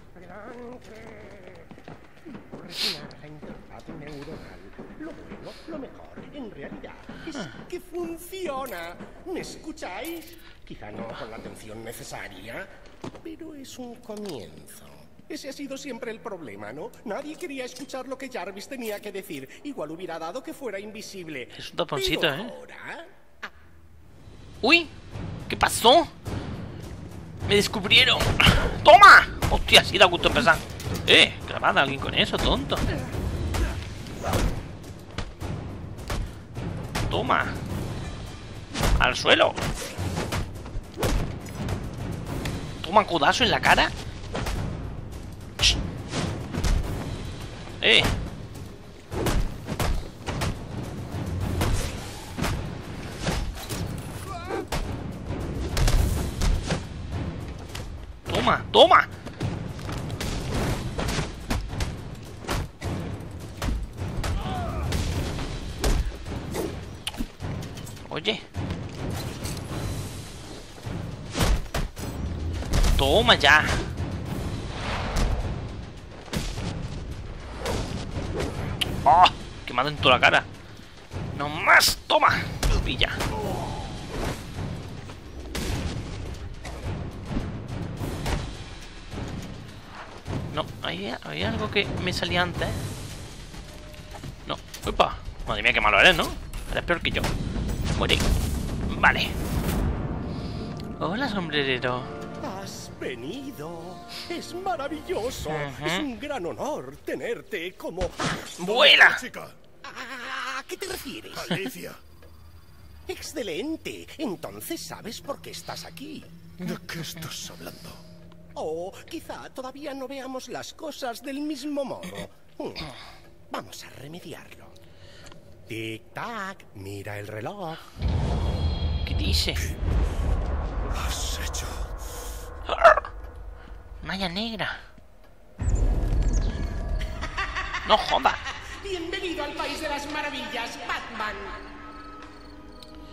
Interfaz neuronal. Lo bueno, lo mejor, en realidad, es que funciona. ¿Me escucháis? Quizá no con la atención necesaria, pero es un comienzo. Ese ha sido siempre el problema, ¿no? Nadie quería escuchar lo que Jarvis tenía que decir. Igual hubiera dado que fuera invisible. Es un taponcito, Pero ¿eh? ahora, ¡Uy! ¿Qué pasó? ¡Me descubrieron! ¡Toma! ¡Hostia, sí da gusto empezar! ¡Eh! Grabad a alguien con eso, tonto. ¡Toma! ¡Al suelo! ¡Toma codazo en la cara! ¡Eh! ¡Toma! ¡Toma! Toma ya. ¡Oh! Quemado en toda la cara. No más. Toma. Pilla. No, había, había algo que me salía antes. No, upa. Madre mía, qué malo eres, ¿no? Eres peor que yo. Muere. Vale. Hola, sombrerero. Venido. Es maravilloso. Es un gran honor tenerte como... ¡Vuela! Chica, ¿A qué te refieres? Alicia. Excelente. Entonces sabes por qué estás aquí. ¿De qué estás hablando? O quizá todavía no veamos las cosas del mismo modo. Hmm. Vamos a remediarlo. Tic-tac, mira el reloj. ¿Qué dice? Has hecho. Malla negra. No joda. Bienvenido al país de las maravillas, Batman.